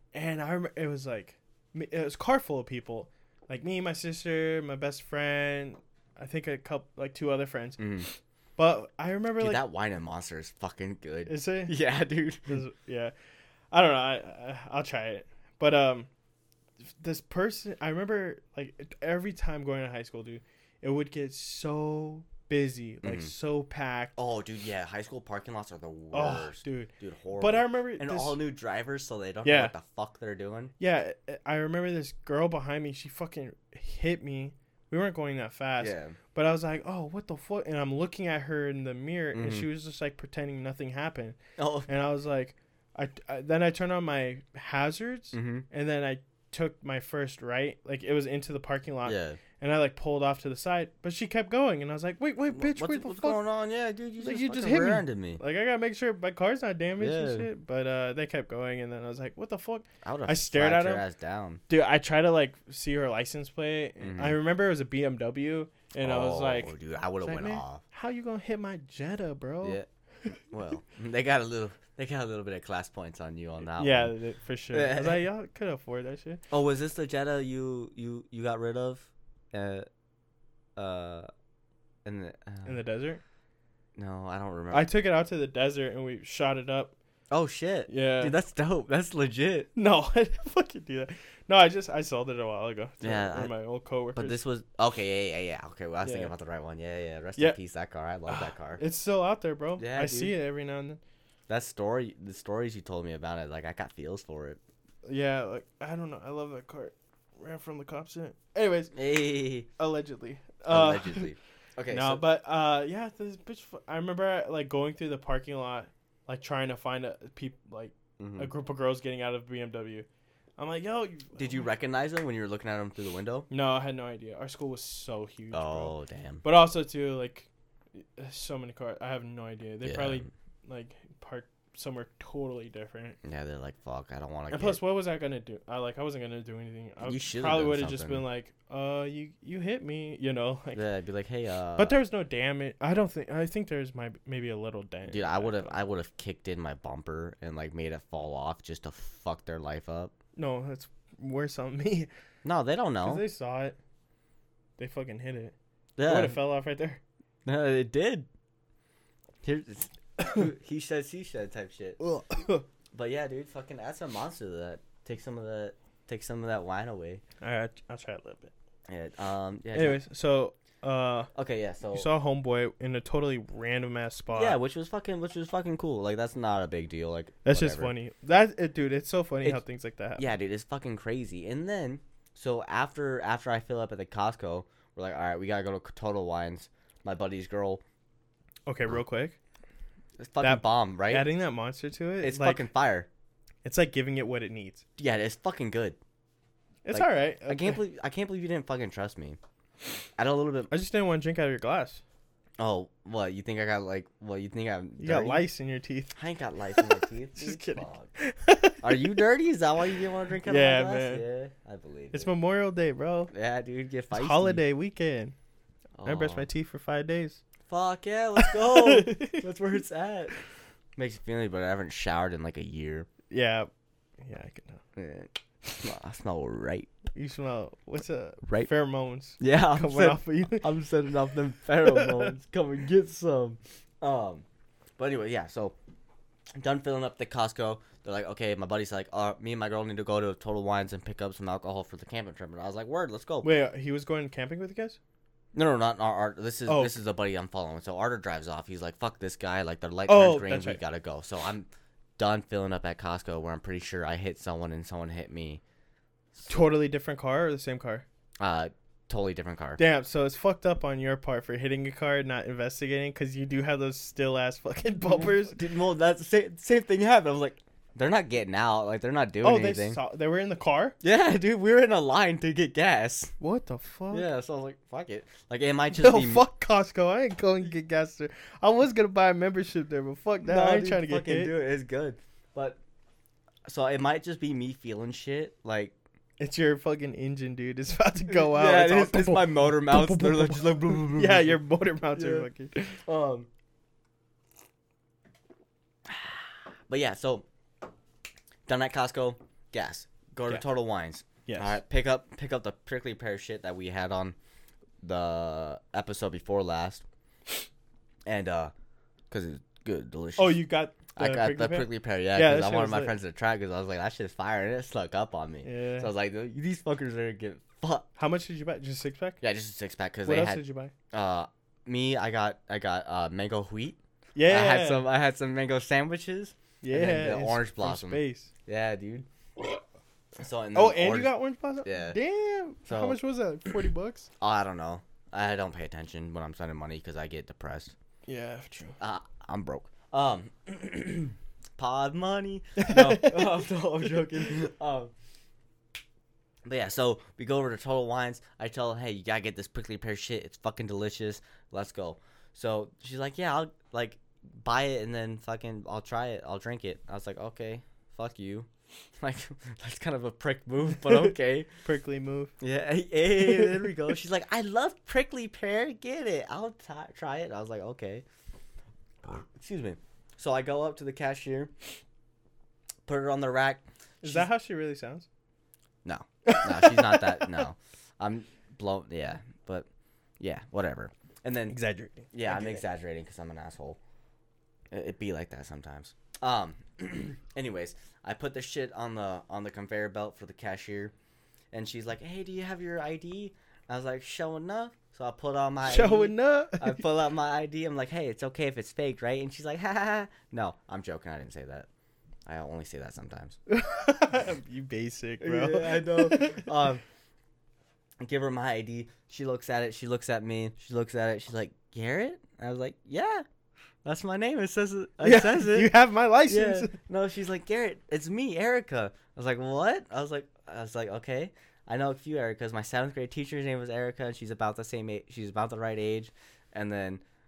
and I remember it was like me- it was a car full of people, like me, my sister, my best friend, I think a couple like two other friends. Mm. But I remember Dude, like that wine and monster is fucking good. is it Yeah, dude. This- yeah, I don't know. I, I I'll try it, but um, this person I remember like every time going to high school, dude, it would get so busy, like Mhm. so packed. Oh, dude, yeah. High school parking lots are the Oh, worst, dude. dude. Horrible. But I remember and this, all new drivers, so they don't Yeah. know what the fuck they're doing. yeah, I- I remember this girl behind me. She fucking hit me. We weren't going that fast, but I was like, "Oh, what the fuck?" And I'm looking at her in the mirror, and Mhm. she was just like pretending nothing happened. Oh. And I was like, I, I then I turned on my hazards, Mm-hmm. and then I took my first right, like it was into the parking lot, Yeah. and I like pulled off to the side, but she kept going, and I was like, "Wait, wait, bitch, what's, wait, the what's fuck?" going on? Yeah, dude, you Like, just, you you just just hit me. me. Like I gotta make sure my car's not damaged and Yeah. shit, but uh, they kept going, and then I was like, "What the fuck?" I, would've I stared slapped at your him. ass down. dude i tried to like see her license plate and Mhm. i remember it was a bmw and i Oh, was like dude, I would have like, went man, off. how you gonna hit my jetta bro Yeah. Well, they got a little, they got a little bit of class points on you on that. yeah one. th- for sure I was like, y'all could afford that shit Oh, was this the Jetta you you you got rid of? Uh, uh, in the, uh in the desert no, I don't remember. i took it out to the desert and we shot it up oh shit. yeah Dude, that's dope. That's legit. no i didn't fucking do that no i just i sold it a while ago to Yeah, one of I- my old coworkers But this was okay. Yeah, yeah, yeah. Okay, well, I was Yeah. thinking about the right one. Yeah, yeah. Rest Yeah. in peace, that car. I love that car. it's still out there bro Yeah, i dude. see it every now and then That story, the stories you told me about it, like I got feels for it. yeah like i don't know i love that car ran from the cops in it anyways Hey. allegedly Uh, Allegedly. okay. no, so- but uh, yeah, this bitch. fu- I remember like going through the parking lot, like trying to find a peop, like Mhm. a group of girls getting out of BMW. I'm like, yo, you- Did you recognize them when you were looking at them through the window? No, I had no idea. Our school was so huge, bro. Oh, damn. But also too, like, so many cars. I have no idea. They Yeah. probably like parked somewhere totally different. Yeah, they're like, fuck, I don't want to. And plus, what was I gonna do? I like, I wasn't gonna do anything. I You should've probably done would have just something. been like, uh, you you hit me, you know, like. yeah, I'd be like, hey, uh. But there's no damage. I don't think. I think there's my maybe a little damage. Dude, I would have, I would have kicked in my bumper and like made it fall off just to fuck their life up. No, that's worse on me. No, they don't 'Cause know. they saw it. They fucking hit it. It would Yeah, have fell off right there. no, it did. Here, he says, he said type shit. But yeah, dude, fucking add some monster to that. Take some of that, take some of that wine away. Alright, I'll try a little bit. Yeah. Um. Yeah. Anyways, so uh Okay. Yeah. So. you saw uh, Homeboy in a totally random ass spot. yeah, which was fucking, which was fucking cool. Like that's not a big deal. Like That's just whatever. funny. That it, dude, it's so funny how It's- things like that happen. Yeah, dude, it's fucking crazy. And then, so after after I fill up at the Costco, we're like, all right, we gotta go to Total Wines. My buddy's girl, Okay, real quick. it's fucking That- bomb, right? Adding that monster to it, it's it's like fucking fire. it's like giving it what it needs. Yeah, it's fucking good. It's Like, alright. I can't believe I can't believe you didn't fucking trust me. Add a little bit. I just didn't want to drink out of your glass. Oh, what you think I got? Like, what you think I'm? You got dirty? lice in your teeth. I ain't got lice in my teeth. Just dude. kidding. Fuck. Are you dirty? Is that why you didn't want to drink out Yeah, of my glass? man. Yeah, I believe It's it. Memorial Day, bro. yeah, dude, get It's feisty. holiday weekend. I brushed Aw. my teeth for five days. Fuck yeah, let's go. That's where it's at. Makes me feel any better. I haven't showered in like a year. yeah, yeah, I can. know. Eh, smell- I smell right. You smell what's a Right. pheromones Yeah, I'm, coming send- off of you. I'm sending off them pheromones. Come and get some. Um, but anyway, yeah. So I'm done filling up the Costco. They're like, okay, my buddy's like, uh, me and my girl need to go to Total Wines and pick up some alcohol for the camping trip. And I was like, word, let's go. Wait, uh, he was going camping with you guys? No, no, not our art. This is Oh. this is the buddy I'm following. So Arter drives off. He's like, "Fuck this guy!" Like the light Oh, turns green. that's We right. gotta go. So I'm done filling up at Costco, where I'm pretty sure I hit someone and someone hit me. Totally different car or the same car? Uh, totally different car. Damn, so it's fucked up on your part for hitting a car and not investigating because you do have those still ass fucking bumpers. Dude, well, that's same, same thing happened. I was like, they're not getting out. Like they're not doing Oh, they anything. saw they were in the car. yeah, dude, we were in a line to get gas. What the fuck? Yeah, so I was like, fuck it. Like it might just No, be fuck Costco. I ain't going to get gas there. I was gonna buy a membership there, but fuck that. No, I ain't dude, trying to get fucking hit. do it. It's good, but so it might just be me feeling shit. Like. It's your fucking engine, dude. It's about to go out. Yeah, it's it's, all it's, my motor mounts. They're like, just like, yeah, your motor mounts are Yeah. fucking. Um, but yeah, so done at Costco, gas. Go to Yeah. Total Wines. Yes. All right, pick up pick up the prickly pear shit that we had on the episode before last, and uh, cause it's good, delicious. Oh, you got. The I got prickly the pear? prickly pear, Yeah, yeah, that because shit I wanted was my lit. friends to try because I was like, that shit's fire, and it snuck up on me. Yeah. So I was like, these fuckers are gonna get fucked. How much did you buy? Just six pack. Yeah, just a six pack because What they else had did you buy? uh me i got i got uh mango wheat Yeah, i had some i had some mango sandwiches Yeah, then the it's orange from blossom. Space. yeah dude so and Oh, then and orange- you got orange blossom. Yeah. Damn. How So- much was that? Forty bucks. oh, i don't know i don't pay attention when i'm sending money because i get depressed Yeah, true. uh, i'm broke um pod money no, oh, no i'm joking um but yeah, so we go over to Total Wines. I tell her, hey, you gotta get this prickly pear shit. It's fucking delicious. Let's go. So she's like, yeah, I'll like buy it and then fucking I'll try it. I'll drink it. I was like, okay, fuck you. Like that's kind of a prick move, but okay. Prickly move. yeah, hey, hey, there we go. She's like, I love prickly pear. Get it. I'll t- try it. I was like, okay. Excuse me. So I go up to the cashier, put it on the rack. Is She's- that how she really sounds? no, no, she's not that. No, I'm blown. Yeah, but yeah, whatever. And then Exaggerating. yeah, I'm exaggerating because I'm an asshole. It, it be like that sometimes. Um. anyways, I put the shit on the on the conveyor belt for the cashier, and she's like, "Hey, do you have your ID?" I was like, "Showing up." So I put on my ID. Showing up. I pull out my ID. I'm like, "Hey, it's okay if it's faked, right?" And she's like, "Ha ha ha." No, I'm joking. I didn't say that. I only say that sometimes. you basic, bro. Yeah, I know. um, I give her my ID. She looks at it. She looks at me. She looks at it. She's like, Garrett? I was like, yeah, that's my name. It says it. It Yeah, says You it. have my Yeah. license. No, she's like, Garrett, it's me, Erica. I was like, what? I was like, I was like, okay. I know a few Ericas. My seventh grade teacher's name was Erica, and she's about the same age. She's about the right age. And then